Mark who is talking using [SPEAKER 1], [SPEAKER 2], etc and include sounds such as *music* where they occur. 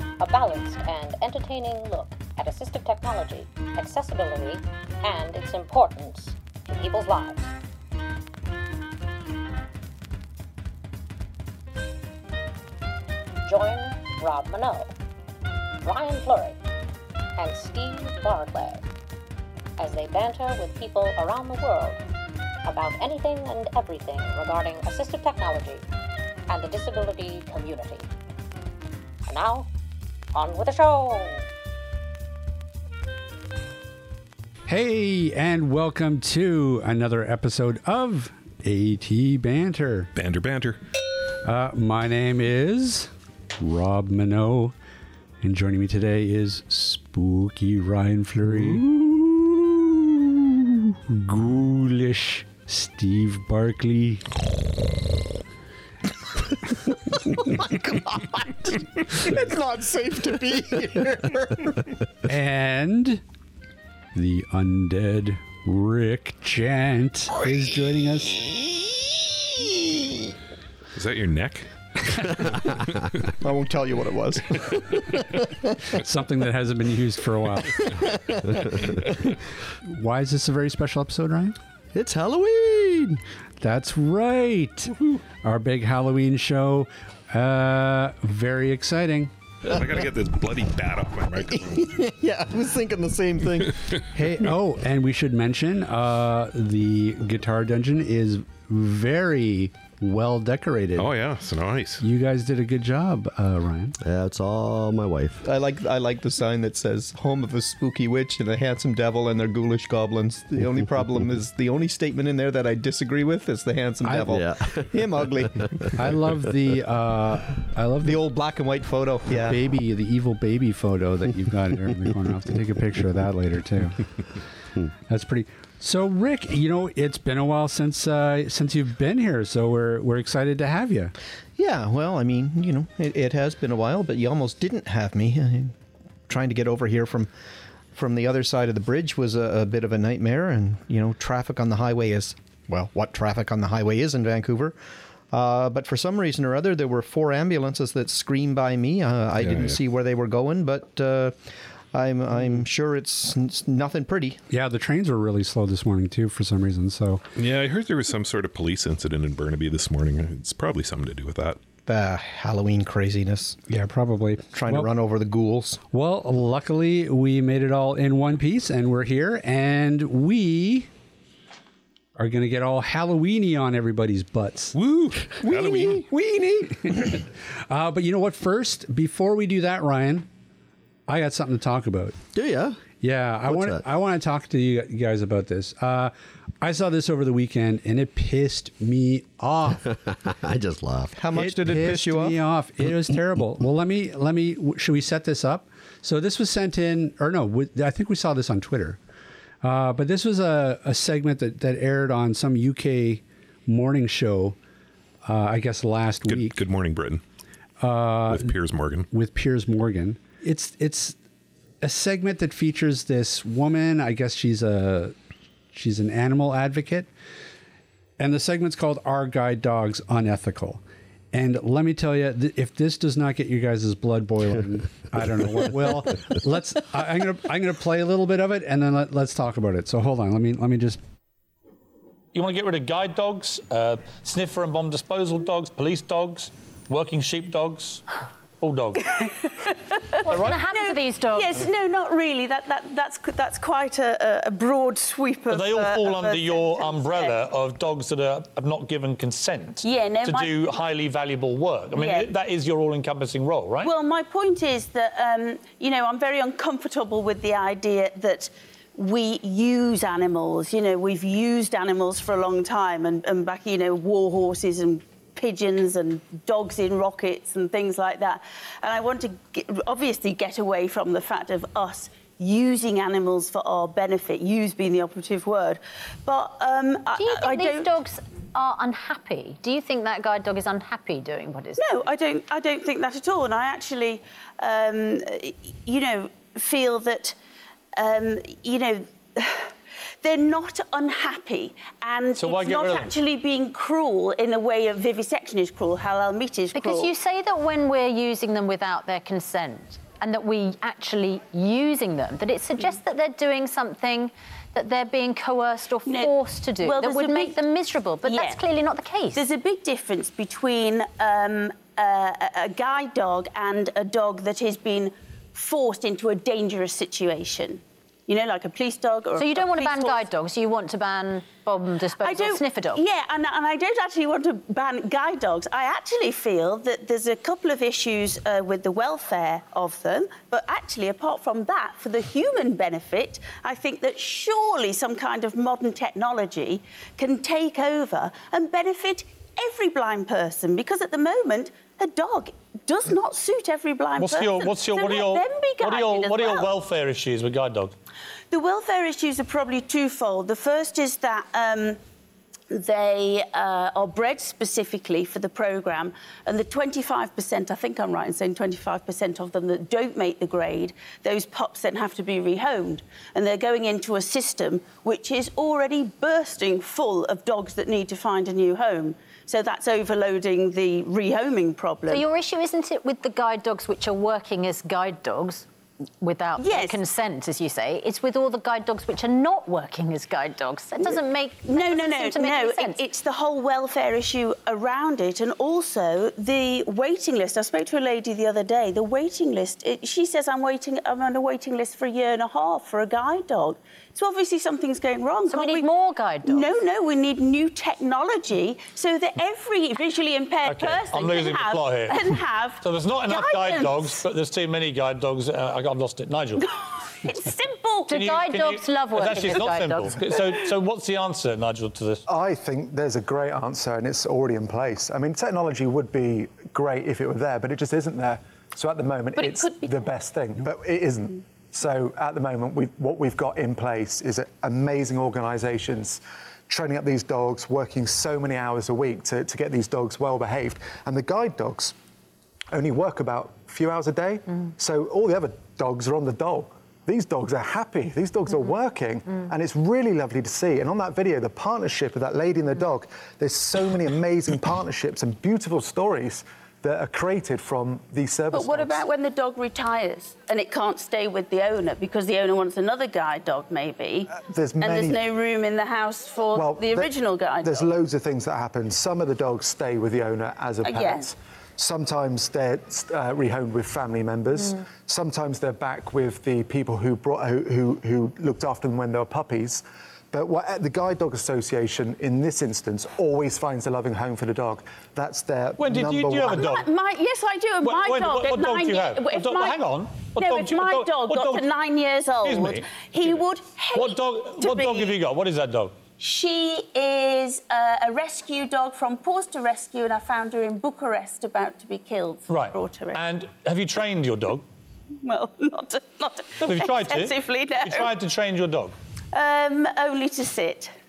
[SPEAKER 1] a balanced and entertaining look at assistive technology, accessibility, and its importance to people's lives. Join Rob Minot, Ryan Flurry, and Steve Barclay as they banter with people around the world about anything and everything regarding assistive technology and the disability community. And now, on with the show!
[SPEAKER 2] Hey, and welcome to another episode of AT Banter.
[SPEAKER 3] Banter, banter.
[SPEAKER 2] Uh, my name is Rob Minot, and joining me today is spooky Ryan Fleury, ghoulish Steve Barkley,
[SPEAKER 4] It's not safe to be here.
[SPEAKER 2] and the undead Rick Chant is joining us.
[SPEAKER 3] Is that your neck?
[SPEAKER 4] I won't tell you what it was.
[SPEAKER 2] Something that hasn't been used for a while. *laughs* Why is this a very special episode, Ryan?
[SPEAKER 5] It's Halloween.
[SPEAKER 2] That's right. Our big Halloween show. Uh, very exciting.
[SPEAKER 3] I gotta get this bloody bat off my microphone.
[SPEAKER 4] *laughs* yeah, I was thinking the same thing.
[SPEAKER 5] *laughs*
[SPEAKER 2] Hey, oh, and we should mention uh, the guitar dungeon is very well decorated.
[SPEAKER 3] *laughs* Oh yeah, it's nice.
[SPEAKER 2] You guys did a good job, uh,
[SPEAKER 5] *laughs*
[SPEAKER 2] Ryan.
[SPEAKER 5] That's all my wife.
[SPEAKER 4] I like I like the sign that says "Home of a spooky witch and a handsome devil and their ghoulish goblins." The only problem is the only statement in there that I disagree with is the handsome
[SPEAKER 2] I-
[SPEAKER 4] devil.
[SPEAKER 5] Yeah. *laughs*
[SPEAKER 4] Him ugly.
[SPEAKER 2] I love the uh, I love
[SPEAKER 4] the
[SPEAKER 2] the
[SPEAKER 4] old black and white photo. Yeah.
[SPEAKER 2] baby, the evil baby photo that you've got there in the corner. I'll have to take a picture of that later too.
[SPEAKER 4] Hmm.
[SPEAKER 2] That's pretty. So, Rick, you know it's been a while since uh, since you've been here, so we're we're excited to have you.
[SPEAKER 4] Yeah. Well, I mean, you know, it, it has been a while, but you almost didn't have me. *laughs* I, trying to get over here from from the other side of the bridge was a, a bit of a nightmare, and you know, traffic on the highway is well, what traffic on the highway is in Vancouver. Uh, but for some reason or other, there were four ambulances that screamed by me. Uh, I didn't
[SPEAKER 3] yeah.
[SPEAKER 4] see where they were going, but uh, I'm I'm sure it's, n- it's nothing pretty.
[SPEAKER 2] Yeah, the trains were really slow this morning too for some reason. So
[SPEAKER 3] Yeah, I heard there was some sort of police incident in Burnaby this morning. It's probably something to do with that.
[SPEAKER 4] The Halloween craziness,
[SPEAKER 2] yeah, probably
[SPEAKER 4] trying
[SPEAKER 2] well,
[SPEAKER 4] to run over the ghouls.
[SPEAKER 2] Well, luckily we made it all in one piece, and we're here, and we are gonna get all Halloweeny on everybody's butts.
[SPEAKER 3] Woo! Halloween.
[SPEAKER 2] Weenie. *laughs* uh, but you know what? First, before we do that, Ryan, I got something to talk about.
[SPEAKER 5] Do ya?
[SPEAKER 2] Yeah, I want
[SPEAKER 5] that?
[SPEAKER 2] I want to talk to you guys about this. Uh, I saw this over the weekend, and it pissed me off.
[SPEAKER 5] I just laughed.
[SPEAKER 4] How much did it piss
[SPEAKER 2] pissed
[SPEAKER 4] you off?
[SPEAKER 2] me off. It was terrible. well, let me let me. w- Should we set this up? So this was sent in, or no? w- I think we saw this on Twitter. Uh, but this was a, a segment that, that aired on some UK morning show, uh, I guess last week
[SPEAKER 3] Good, good morning, Britain. Uh, with Piers Morgan.
[SPEAKER 2] with Piers Morgan. It's it's a segment that features this woman. I guess she's a she's an animal advocate, and the segment's called "Our Guide Dogs Unethical." And let me tell you, th- if this does not get you guys' blood
[SPEAKER 4] *laughs*
[SPEAKER 2] boiling, I don't know what will. Let's. I, I'm gonna I'm gonna play a little bit of it, and then let, let's talk about it. So hold on. Let me let me just
[SPEAKER 6] You want to get rid of guide dogs, uh, sniffer and bomb disposal dogs, police dogs, working sheep dogs, all
[SPEAKER 7] *laughs*
[SPEAKER 6] dogs.
[SPEAKER 8] What happens to these dogs?
[SPEAKER 7] Yes, no, not really. That, that, that's, qu- that's quite a, a- a broad sweep
[SPEAKER 6] But
[SPEAKER 7] of.
[SPEAKER 6] they all
[SPEAKER 7] uh,
[SPEAKER 6] fall
[SPEAKER 7] of a
[SPEAKER 6] under your
[SPEAKER 7] sentence.
[SPEAKER 6] umbrella of dogs that are, have not given consent
[SPEAKER 8] Yeah, no,
[SPEAKER 6] to
[SPEAKER 8] my-
[SPEAKER 6] do highly valuable work. I mean,
[SPEAKER 7] Yeah.
[SPEAKER 6] that is your all-encompassing role, right?
[SPEAKER 7] Well, my point is that, um, you know, I'm very uncomfortable with the idea that we use animals. You know, we've used animals for a long time, and, and back, you know, war horses and pigeons and dogs in rockets and things like that. And I want to get, obviously get away from the fact of us using animals for our benefit, use being the operative word. But
[SPEAKER 8] Do
[SPEAKER 7] um,
[SPEAKER 8] you
[SPEAKER 7] I,
[SPEAKER 8] think
[SPEAKER 7] I
[SPEAKER 8] these
[SPEAKER 7] don't...
[SPEAKER 8] dogs are unhappy? Do you think that guide dog is unhappy doing what it's
[SPEAKER 7] No, I don't. I don't think that at all. And I actually, um, you know, feel that, um, you know, *sighs* They're not unhappy, and
[SPEAKER 6] So why
[SPEAKER 7] it's
[SPEAKER 6] get
[SPEAKER 7] not
[SPEAKER 6] rid of them?
[SPEAKER 7] actually being cruel in the way of vivisection is cruel, halal meat is cruel.
[SPEAKER 8] Because you say that when we're using them without their consent and that we actually using them, that it suggests that they're doing something that they're being coerced or
[SPEAKER 7] No.
[SPEAKER 8] forced to do
[SPEAKER 7] Well,
[SPEAKER 8] that
[SPEAKER 7] there's
[SPEAKER 8] would
[SPEAKER 7] a
[SPEAKER 8] make
[SPEAKER 7] big-
[SPEAKER 8] them miserable. But
[SPEAKER 7] Yeah.
[SPEAKER 8] that's clearly not the case.
[SPEAKER 7] There's a big difference between um, a, a- a guide dog and a dog that has been forced into a dangerous situation. You know, like a police dog or.
[SPEAKER 8] so you
[SPEAKER 7] a
[SPEAKER 8] don't want to
[SPEAKER 7] police
[SPEAKER 8] ban
[SPEAKER 7] horse.
[SPEAKER 8] guide dogs. You want to ban bomb disposal
[SPEAKER 7] I don't,
[SPEAKER 8] sniffer dogs.
[SPEAKER 7] Yeah, and, and I don't actually want to ban guide dogs. I actually feel that there's a couple of issues uh, with the welfare of them, but actually, apart from that, for the human benefit, I think that surely some kind of modern technology can take over and benefit every blind person because at the moment, a dog does not suit every blind
[SPEAKER 6] What's
[SPEAKER 7] person.
[SPEAKER 6] your what's your
[SPEAKER 7] So
[SPEAKER 6] what are
[SPEAKER 7] let
[SPEAKER 6] your
[SPEAKER 7] them be
[SPEAKER 6] what are your
[SPEAKER 7] guided as
[SPEAKER 6] what are your
[SPEAKER 7] well.
[SPEAKER 6] welfare issues with guide dogs?
[SPEAKER 7] The welfare issues are probably twofold. The first is that um, they uh, are bred specifically for the programme, and the 25%, I think I'm right in saying 25% of them that don't make the grade, those pups then have to be rehomed. And they're going into a system which is already bursting full of dogs that need to find a new home. So that's overloading the rehoming problem.
[SPEAKER 8] So your issue isn't it with the guide dogs which are working as guide dogs without
[SPEAKER 7] Yes.
[SPEAKER 8] consent, as you say. It's with all the guide dogs which are not working as guide dogs. That doesn't make that
[SPEAKER 7] No, no,
[SPEAKER 8] doesn't
[SPEAKER 7] no,
[SPEAKER 8] seem to make
[SPEAKER 7] no.
[SPEAKER 8] any
[SPEAKER 7] it-
[SPEAKER 8] sense.
[SPEAKER 7] it's the whole welfare issue around it, and also the waiting list. I spoke to a lady the other day. The waiting list. It, she says I'm waiting. I'm on a waiting list for a year and a half for a guide dog. So obviously something's going wrong.
[SPEAKER 8] So we
[SPEAKER 7] Can't
[SPEAKER 8] need more guide dogs?
[SPEAKER 7] No, no. We need new technology so that every visually impaired
[SPEAKER 6] Okay,
[SPEAKER 7] person
[SPEAKER 6] I'm losing
[SPEAKER 7] can,
[SPEAKER 6] the
[SPEAKER 7] have,
[SPEAKER 6] plot here.
[SPEAKER 7] can have.
[SPEAKER 6] So there's not enough guide
[SPEAKER 7] guidance.
[SPEAKER 6] dogs, but there's too many guide dogs. Uh, I- I've lost it,
[SPEAKER 7] *laughs*
[SPEAKER 6] Nigel.
[SPEAKER 7] it's simple.
[SPEAKER 8] Do guide dogs love
[SPEAKER 6] It's
[SPEAKER 8] working
[SPEAKER 6] Actually,
[SPEAKER 8] as
[SPEAKER 6] it's not
[SPEAKER 8] guide
[SPEAKER 6] simple.
[SPEAKER 8] dogs?
[SPEAKER 6] So, so what's the answer, Nigel, to this?
[SPEAKER 9] I think there's a great answer and it's already in place. I mean, technology would be great if it were there, but it just isn't there. So at the moment,
[SPEAKER 7] But it
[SPEAKER 9] it's
[SPEAKER 7] could be
[SPEAKER 9] the best thing, but it isn't. So at the moment, we what we've got in place is amazing organisations training up these dogs, working so many hours a week to, to get these dogs well behaved. And the guide dogs only work about a few hours a day.
[SPEAKER 7] Mm.
[SPEAKER 9] So all the other dogs are on the dole. These dogs are happy. These dogs are
[SPEAKER 7] Mm-hmm.
[SPEAKER 9] working.
[SPEAKER 7] Mm.
[SPEAKER 9] And it's really lovely to see. And on that video, the partnership of that lady and
[SPEAKER 7] Mm.
[SPEAKER 9] the dog, there's so many amazing *laughs* partnerships and beautiful stories that are created from these services.
[SPEAKER 7] But what about when the dog retires and it can't stay with the owner because the owner wants another guide dog, maybe?
[SPEAKER 9] Uh, there's
[SPEAKER 7] and there's
[SPEAKER 9] many-
[SPEAKER 7] no room in the house for the
[SPEAKER 9] there-
[SPEAKER 7] original guide
[SPEAKER 9] There's
[SPEAKER 7] dog.
[SPEAKER 9] loads of things that happen. Some of the dogs stay with the owner as a
[SPEAKER 7] Uh,
[SPEAKER 9] pet.
[SPEAKER 7] yes.
[SPEAKER 9] Sometimes they're uh, rehomed with family members. Sometimes they're back with the people who brought who, who, who looked after them when they were puppies. But what, the Guide Dog Association, in this instance, always finds a loving home for the dog. That's their
[SPEAKER 6] When did you-
[SPEAKER 9] number
[SPEAKER 6] do you have a
[SPEAKER 9] one-
[SPEAKER 6] dog?
[SPEAKER 7] But my, yes, I do. And
[SPEAKER 6] Wait,
[SPEAKER 7] my
[SPEAKER 6] wait,
[SPEAKER 7] dog
[SPEAKER 6] what-
[SPEAKER 7] at
[SPEAKER 6] what dog
[SPEAKER 7] nine
[SPEAKER 6] do you
[SPEAKER 7] ye-
[SPEAKER 6] have?
[SPEAKER 7] if
[SPEAKER 6] What dog-
[SPEAKER 7] my-
[SPEAKER 6] hang on. What
[SPEAKER 7] no,
[SPEAKER 6] dog
[SPEAKER 7] if
[SPEAKER 6] do you-
[SPEAKER 7] my
[SPEAKER 6] what dog-
[SPEAKER 7] dog
[SPEAKER 6] what
[SPEAKER 7] got
[SPEAKER 6] dog-
[SPEAKER 7] to nine years old,
[SPEAKER 6] Excuse me.
[SPEAKER 7] he would hate
[SPEAKER 6] What dog?
[SPEAKER 7] to
[SPEAKER 6] What
[SPEAKER 7] be.
[SPEAKER 6] dog have you got? What is that dog?
[SPEAKER 7] She is uh, a rescue dog from Paws to Rescue, and I found her in Bucharest about to be killed. for
[SPEAKER 6] Right.
[SPEAKER 7] brought her in.
[SPEAKER 6] And have you trained your dog?
[SPEAKER 7] well, *laughs* not not
[SPEAKER 6] Have you tried to?
[SPEAKER 7] excessively,
[SPEAKER 6] Have You
[SPEAKER 7] no.
[SPEAKER 6] tried to train your dog
[SPEAKER 7] Um, only to sit.